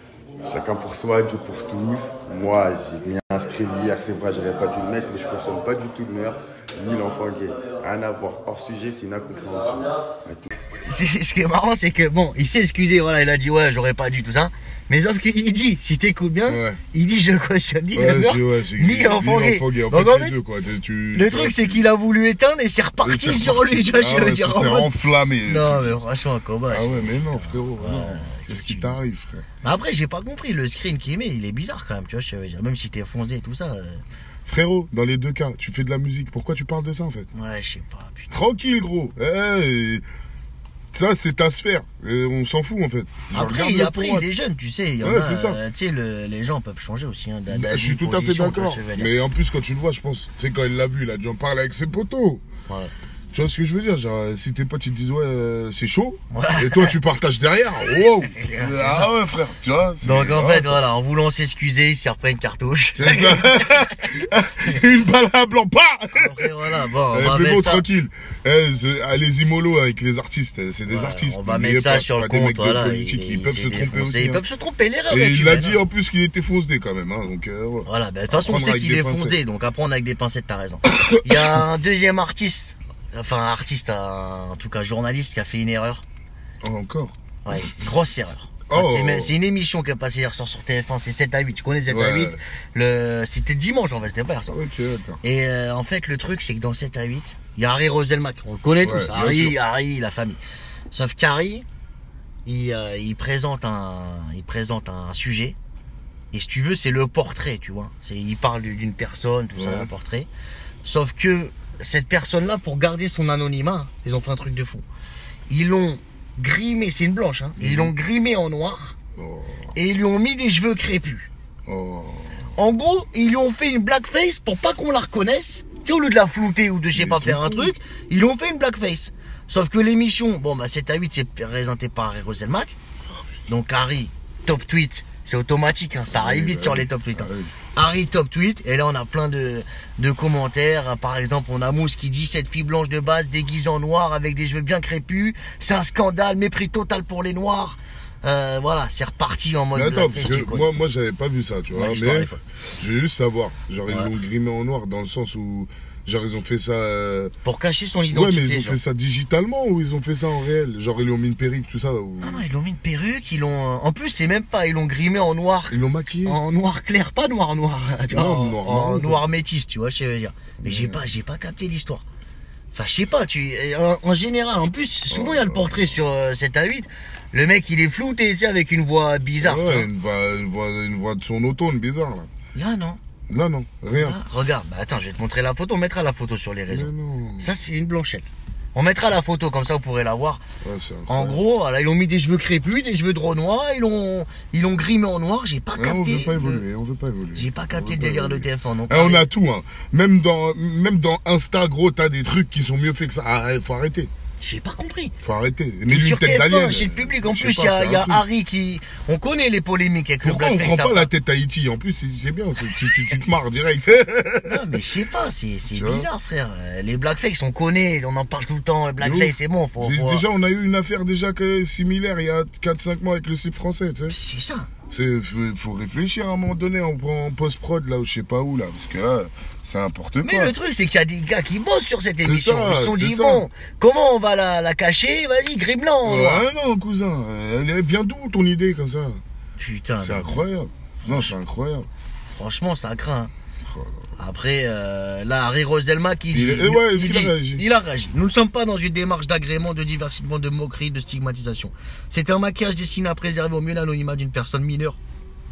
Chacun pour soi, Dieu pour tous. Moi, j'ai bien inscrit hier que c'est vrai, j'aurais pas dû le mettre, mais je consomme pas du tout de mère, ni l'enfant gay. Rien à voir. Hors sujet, c'est une incompréhension. Maintenant, C'est- ce qui est marrant, c'est que bon, il s'est excusé, voilà, il a dit ouais, j'aurais pas dû tout ça. Mais sauf qu'il dit, si t'écoutes bien, Ouais. il dit je cautionne ni le Ouais, meurtre, j'ai- ouais, j'ai- ni l'enfant gay. l'enfant gay. En Donc, fait, en les fait, deux, quoi. T'es- tu- le tu- truc, c'est qu'il a voulu éteindre et c'est Et reparti c'est sur reparti. lui, tu vois, Ah je veux ouais, dire. ça en s'est mode- enflammé. Non, mais franchement, combat. Ah ouais, mais non, frérot. Ouais, non. qu'est-ce Qu'est-ce que tu- qui t'arrive, frère Mais après, j'ai pas compris, le screen qu'il met, il est bizarre quand même, tu vois, je veux dire. Même si t'es foncé et tout ça, euh, Frérot, dans les deux cas, tu fais de la musique. Pourquoi tu parles de ça, en fait ouais, je sais pas, putain. Tranquille, gros. Eh, ça, c'est ta sphère. Et on s'en fout, en fait. Genre, Après, regarde-le il, pour après moi. il est jeune, tu sais, il y en hein. Ouais, a, c'est ça. euh, tu sais, le- les gens peuvent changer aussi, hein, d'a- Bah, je d'avis, suis tout à fait position, d'accord. tu vois, je veux dire. Mais en plus, quand tu le vois, je pense, tu sais, quand il l'a vu, il a dû en parler avec ses potos. Ouais. Tu vois ce que je veux dire Genre, euh, si tes potes ils te disent ouais, euh, c'est chaud, Ouais. et toi tu partages derrière, wow Ah ouais, frère, tu vois c'est- Donc en ah, fait, voilà, en voulant s'excuser, il s'est repris une cartouche. C'est ça Une balle à blanc, pas Après, voilà, bon, on Eh, va mais bon, mettre ça. tranquille. Eh, ce- allez-y mollo avec les artistes. eh, C'est des Voilà, artistes. On va n'oubliez mettre ça pas, c'est sur pas le des compte, mecs de voilà. politique. il- Ils peuvent c'est se des tromper Français, aussi. Ils hein. peuvent se tromper, l'erreur. Et il l'a a dit en plus qu'il était foncedé quand même. hein, donc euh, voilà. Voilà, ben, de toute façon, on Prendre sait avec qu'il des est pincettes. foncé, donc à prendre avec des pincettes, t'as raison. Il y a un deuxième artiste, enfin, un artiste, un- en tout cas, journaliste qui a fait une erreur. Oh, encore. Ouais, grosse erreur. Oh. Ça, c'est- C'est une émission qui a passé hier soir sur TF1, c'est 7 à 8. Tu connais 7 à Ouais. 8 le... C'était dimanche, en fait, c'était pas hier soir. Ah, Ok, d'accord. Et euh, en fait, le truc, c'est que dans 7 à 8, il y a Harry Roselmack. On le connaît Ouais, tous. bien Harry, sûr. Harry, la famille. Sauf qu'Harry, il, euh, il présente un, il présente un sujet. Et si tu veux, c'est le portrait, tu vois. C'est, il parle d'une personne, tout ça, Ouais. un portrait. Sauf que cette personne-là, pour garder son anonymat, ils ont fait un truc de fou. Ils l'ont grimé, c'est une blanche, hein. Ils l'ont grimé en noir Mhm. Oh, et ils lui ont mis des cheveux crépus. oh. En gros, ils lui ont fait une blackface pour pas qu'on la reconnaisse. Tu sais, au lieu de la flouter ou de, je sais Mais pas, c'est faire un cool. truc, ils lui ont fait une blackface. Sauf que l'émission, bon, bah, 7 à 8, c'est présenté par Harry Roselmack. Donc, Harry, top tweet. C'est automatique, hein, ça arrive Oui, vite bah sur oui. les top tweets. hein. Ah oui. Harry top tweet, et là on a plein de, de commentaires. Par exemple, on a Mousse qui dit cette fille blanche de base déguisée en noir avec des cheveux bien crépus, c'est un scandale, mépris total pour les noirs. Euh, voilà, c'est reparti en mode. Mais attends, parce blackface, que tu connais. moi, moi j'avais pas vu ça, tu vois. Ouais, l'histoire, mais elle est folle. je veux juste savoir. Genre, ils Ouais. l'ont grimé en noir dans le sens où. Genre, ils ont fait ça. euh, Pour cacher son Ouais, identité. mais ils ont genre. fait ça digitalement ou ils ont fait ça en réel Genre, ils lui ont mis une perruque, tout ça. ou- Ah Non, non, ils l'ont mis une perruque, ils l'ont. euh, En plus, c'est même pas, ils l'ont grimé en noir, Ils l'ont maquillé. en noir clair, pas noir noir. Tu vois, Non, en, noir en marron, quoi. noir métis, tu vois, je veux dire. Mais j'ai pas, j'ai pas capté l'histoire. Enfin, je sais pas, tu. et En, en général, en plus, souvent il y a le portrait sur euh, 7 à 8. Le mec, il est flouté, tu sais, avec une voix bizarre. tu Ah Ouais, vois. une voix, une, voix, une voix de son automne bizarre là. Là, non. Là, non, Là, rien. regarde, bah attends, je vais te montrer la photo. On mettra la photo sur les Mais réseaux. non. Ça, c'est une blanchette. On mettra la photo, comme ça, vous pourrez la voir. Ouais, Ah, c'est En incroyable. gros, voilà, ils ont mis des cheveux crépus, des cheveux de Renoir, ils l'ont, ils l'ont grimé en noir, j'ai pas Ouais, on capté. veut pas le- évoluer, on veut pas évoluer. J'ai pas On capté veut le délire de évoluer. TF1. non. Eh, on a tout, hein. Même dans, même dans Insta, gros, t'as des trucs qui sont mieux faits que ça. Ah, eh, faut arrêter. J'ai pas compris. Faut arrêter. Mais Mais lui, sur tête TF1, d'alien. chez le public, en je sais plus, il pas, y a, c'est un y a truc. Harry qui. On connaît les polémiques avec Pourquoi le on blackface. prend ça pas va. la tête Haïti En plus, c'est- c'est bien, c'est- tu, tu, tu te marres direct. De Non, mais je sais pas, c'est c'est Tu vois bizarre, frère. Euh, Les blackface, on connaît, on en parle tout le temps. Le blackface, ouf. c'est bon, faut. C'est- faut- Déjà, on a eu une affaire déjà que- similaire il y a 4-5 mois avec le slip français, tu sais. C'est ça. C'est, faut, faut réfléchir à un moment donné en, en post-prod, là, ou je sais pas où, là, parce que là, c'est n'importe Mais quoi. le truc, c'est qu'il y a des gars qui bossent sur cette émission. ça, Ils se sont c'est dit, ça. bon, comment on va la, la cacher Vas-y, gris blanc. Ouais, noir. non, cousin, euh, elle vient d'où ton idée comme ça Putain, C'est Ah, mais incroyable. Non, c'est incroyable. franchement, ça craint. Oh là là. Après, euh, là, Harry Roselma qui Il dit. est- eh ouais, est-ce il qu'il a dit- réagi Il a réagi. Nous ne sommes pas dans une démarche d'agrément, de divertissement, de moquerie, de stigmatisation. C'est un maquillage destiné à préserver au mieux l'anonymat d'une personne mineure